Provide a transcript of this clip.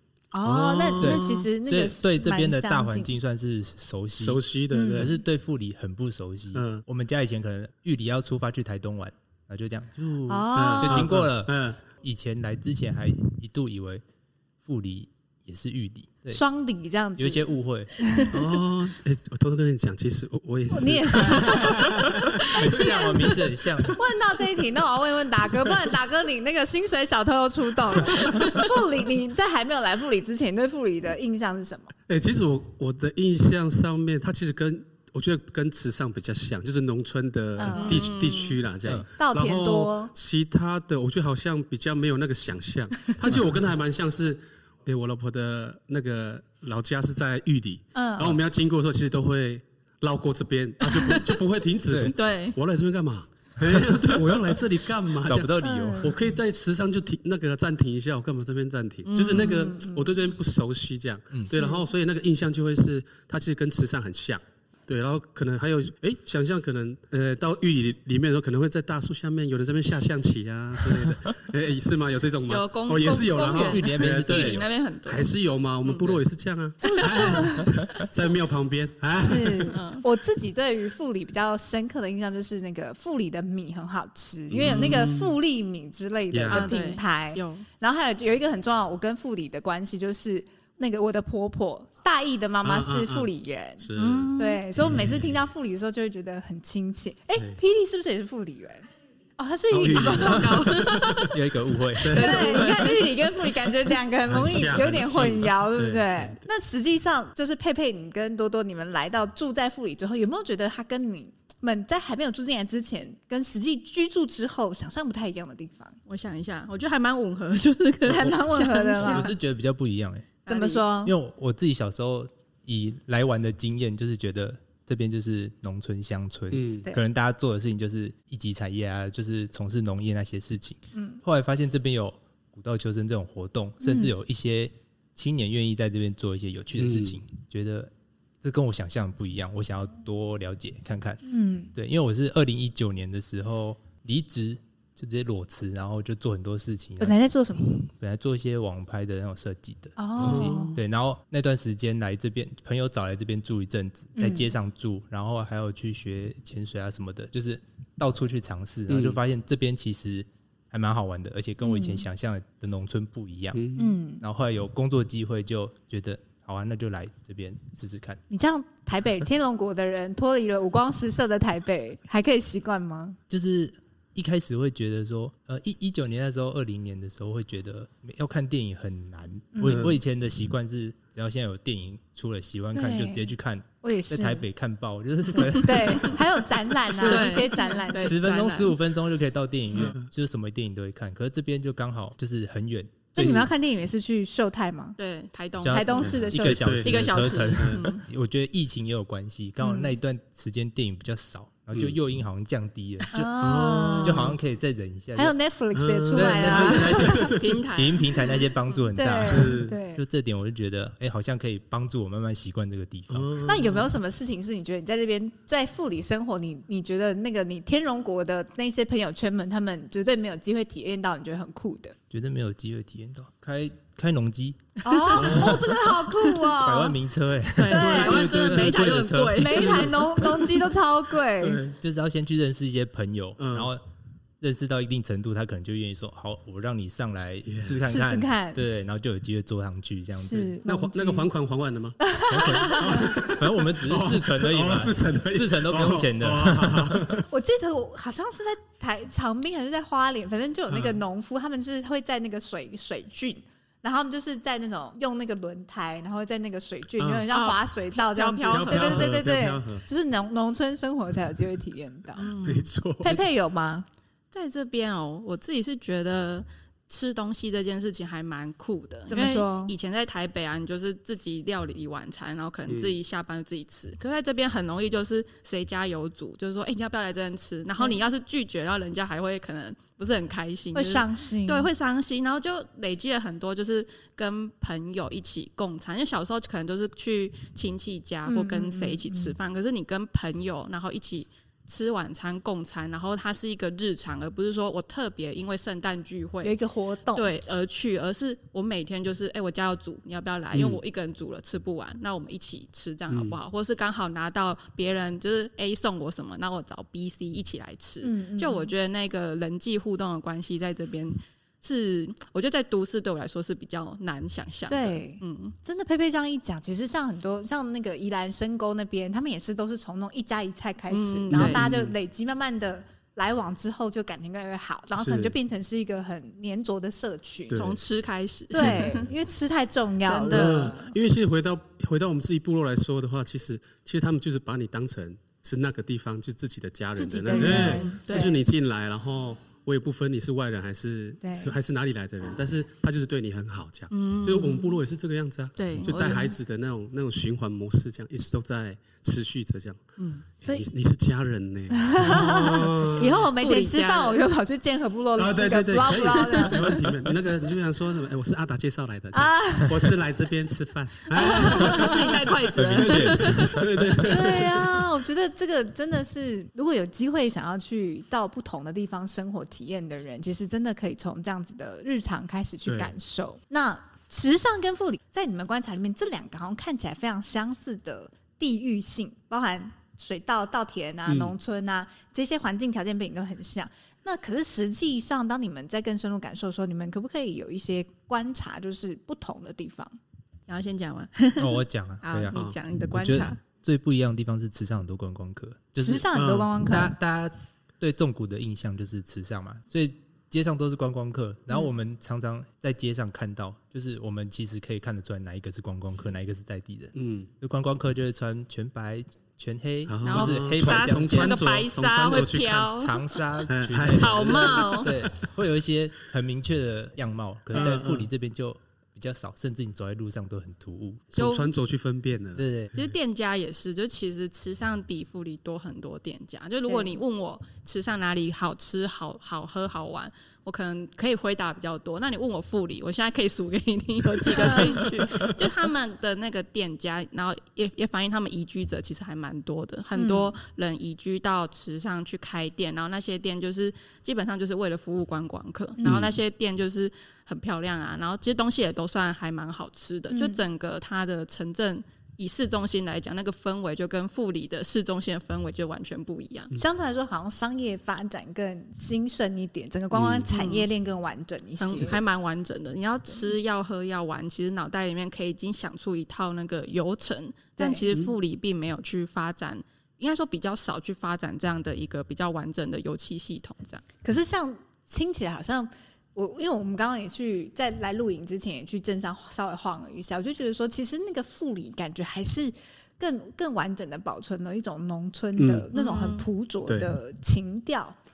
哦哦，那对那其实那所个以对这边的蛮大相环近境算是熟悉，熟悉的，嗯可对，是对富里很不熟悉。嗯我们家以前可能玉里要出发去台东玩，然后就这样，呜哦，就经过了嗯，以前来之前还一度以为富里也是玉里，对，双里这样子，有一些误会，哦，哎，我偷偷跟你讲，其实我我也是你，也是。很像，哦，名字很像。问到这一题，那我要问问达哥，不然达哥你那个薪水小偷又出动了。 富里，你在还没有来富里之前，你对富里的印象是什么？哎，其实我我的印象上面，它其实跟我觉得跟池上比较像，就是农村的嗯地地区啦，这样嗯。稻然田后多，其他的我觉得好像比较没有那个想象。他觉得我跟他还蛮像是，诶，我老婆的那个老家是在玉里，然后我嗯，们要经过的时候，其实都会绕过这边，啊，就不就不会停止。对怎么对，我来这边干嘛？ 哎对，我要来这里干嘛？ 找不到，到理由，我可以在池上就停那个暂停一下，我干嘛这边暂停？就是那个我对这边不熟悉，这样对，然后所以那个印象就会是它其实跟池上很像。对，然后可能还有，哎，想象可能，呃，到狱里里面的时候，可能会在大树下面有人在那边下象棋啊之类的， 哎，是吗？有这种吗？有公哦，也是有啦公哈园玉里那边是对玉里那边很多，还是有嘛？我们部落也是这样啊，哎 在庙旁边啊，哎是我自己对于富里比较深刻的印象就是那个富里的米很好吃，因为有那个富丽米之类的嗯 Yeah 的品牌。有然后还有有一个很重要，我跟富里的关系就是那个我的婆婆大义的妈妈嗯嗯是嗯富里人。是对，所以我每次听到富里的时候，就会觉得很亲切。哎、对霹雳是不是也是富里人？哦，他是哦玉里玉里人。 有一个误会。对，你看玉里跟富里，感觉两个很容易很像有点混淆，对不对对对？那实际上就是佩佩，你跟多多，你们来到住在富里之后，有没有觉得他跟你们在还没有住进来之前，跟实际居住之后想象不太一样的地方？我想一下，我觉得还蛮吻合， 就是可能还蛮吻合的我 啦。是觉得比较不一样哎、怎么说因？为我自己小时候以来玩的经验，就是觉得这边就是农村乡村，嗯，对可能大家做的事情就是一级产业啊，就是从事农业那些事情。嗯，后来发现这边有古道求生这种活动，嗯甚至有一些青年愿意在这边做一些有趣的事情，嗯觉得这跟我想象不一样，我想要多了解看看。嗯，对，因为我是二零一九年的时候离职，就直接裸辞，然后就做很多事情，本来在做什么？本来做一些网拍的那种设计的。哦，对，然后那段时间来这边，朋友找来这边住一阵嗯子，在街上住，然后还有去学潜水啊什么的，就是到处去尝试，嗯然后就发现这边其实还蛮好玩的，而且跟我以前想象的农村不一样。嗯，然后后来有工作机会，就觉得好啊，那就来这边试试看。你这样台北天龙国的人脱离了五光十色的台北，还可以习惯吗？就是一开始会觉得说，呃，一一九年那时候，二零年的时候会觉得要看电影很难。嗯我我以前的习惯是，只要现在有电影出了，喜欢看就对直接去看，我也嗯是在。台北看爆，就是可能对，还有展览啊，对一些展览。嗯对十分钟、展览十五分钟就可以到电影院，就是什么电影都会看。可是这边就刚好就是很远，那你们要看电影也是去秀泰吗？对台东就要台东市的一秀个小对时一个小的车时程。，嗯我觉得疫情也有关系，刚好那一段时间电影比较少，然后就诱因好像降低了，哦就就好像可以再忍一下。还有就 Netflix 也出对来啊啦， 那些嗯平影台音平台那些帮助很大。对对。就这点，我就觉得，哎、好像可以帮助我慢慢习惯这个地嗯方。哦那有没有什么事情是你觉得你在这边在富里生活，你你觉得那个你天龙国的那些朋友圈们，他们绝对没有机会体验到，你觉得很酷的绝对没有机会体验到开开农机哦哦，这个好酷 百万哦！名车、哎、对，台湾真的每一台都很贵，每一台农农机都超贵，就是要先去认识一些朋友，嗯然后认识到一定程度，他可能就愿意说：“好，我让你上来试看试看，试看对，然后就有机会坐上去这样子。是那还那个还款还完了吗？反正我们只是试乘而已嘛，哦四成而已，试乘都不用钱的哦。好好好我记得我好像是在台长滨还是在花莲，反正就有那个农夫，他们是会在那个水水郡，然后他们就是在那种用那个轮胎，然后在那个水郡，有嗯啊点像滑水道这样子，哦漂对漂对河对对嗯漂漂对河，就是农农村生活才有机会体验到。没错，佩佩有吗？在这边哦，我自己是觉得吃东西这件事情还蛮酷的。怎么说因为以前在台北啊，你就是自己料理晚餐，然后可能自己下班就自己吃。可是在这边很容易就是谁家有煮，就是说，哎、你要不要来这边吃？然后你要是拒绝，然后人家还会可能不是很开心，会就是伤心，嗯对，会伤心，然后就累积了很多，就是跟朋友一起共餐。因为小时候可能就是去亲戚家嗯或跟谁一起吃饭，可是你跟朋友然后一起吃晚餐共餐，然后它是一个日常，而不是说我特别因为圣诞聚有一会个活动，对而去，而是我每天就是哎、我家有煮，你要不要嗯来？因为我一个人煮了吃不完，那我们一起吃，这样好不好？或是刚好拿到别人就是 A 送我什么，那我找 B、C 一起来吃。嗯，嗯就我觉得那个人际互动的关系在这边是，我觉得在都市对我来说是比较难想象的。对，嗯，真的佩佩这样一讲，其实像很多像那个宜兰深沟那边，他们也是都是从那种一家一菜开始，嗯然后对大家就累积慢慢的来往之后，就感情越来越好，然后可能是就变成是一个很粘着的社群。对从吃开始，对， 因为吃太重要真嗯了，，因为其实回到回到我们自己部落来说的话，其实其实他们就是把你当成是那个地方就自己的家自人己的的那个人对对，就是你进来，然后我也不分你是外人还是对嗯是还是哪里来的人，但是他就是对你很好，这样。就是我们部落也是这个样子啊，对就带 孩子的那种那种循环模式，这样一直都在持续着这样。嗯，所以你你是家人呢， 以后我没钱吃饭，顾我里家就跑去建和部落啊，那对个对不对，拉可以不拉的。没问题。没问题那个你就想说什么？哎，我是阿达介绍来的，这样啊我是来这边吃饭。自己带筷子很明显， 对啊，我觉得这个真的是，如果有机会想要去到不同的地方生活体验的人，其实真的可以从这样子的日常开始去对感受。那时尚跟护理，在你们观察里面，这两个好像看起来非常相似的地域性，包含水稻、稻田啊、嗯农村啊这些环境条件背景都很像。那可是实际上，当你们在更深入感受的时候，你们可不可以有一些观察，就是不同的地方？然后先讲完，哦那我讲啊，好，对啊，你讲你的我观觉察得。最不一样的地方是池上很多观光客，就是时尚很多观光客，大家大家对纵谷的印象就是池上嘛，所以街上都是观光客。然后我们常常在街上看到，就是我们其实可以看得出来哪一个是观光客，哪一个是在地人。嗯，就观光客就会穿全白、全黑，然或后是黑白纱相从那间穿个着白从纱穿着会去看飘，长纱、嗯裙还子草帽，对，会有一些很明确的样貌，可能在富里这边就比较少，甚至你走在路上都很突兀。 从穿着去分辨了。对对其实店家也是，就其实池上比富里多很多店家。就如果对你问我池上哪里好吃、好好喝、好玩，我可能可以回答比较多。那你问我富里，我现在可以数给你听有几个可以去。就他们的那个店家，然后也也反映他们移居者其实还蛮多的，很多人移居到池上去开店，然后那些店就是基本上就是为了服务观光客，然后那些店就是很漂亮啊，然后其实东西也都算还蛮好吃的，就整个它的城镇。以市中心来讲，那个氛围就跟富里的市中心的氛围就完全不一样。相对来说，好像商业发展更兴盛一点，整个观光产业链更完整一些。很还蛮完嗯整的。你要嗯吃要喝要玩，其实脑袋里面可以已经想出一套那个流程，但其嗯实富里并没有去发展，应该说比较少去发展这样的一个比较完整的油漆系统。这样可是像听起来好像我，因为我们刚刚也去在来录影之前也去镇上稍微晃了一下，我就觉得说，其实那个富里感觉还是更更完整的保存了一种农村的、那种嗯很朴拙的情调。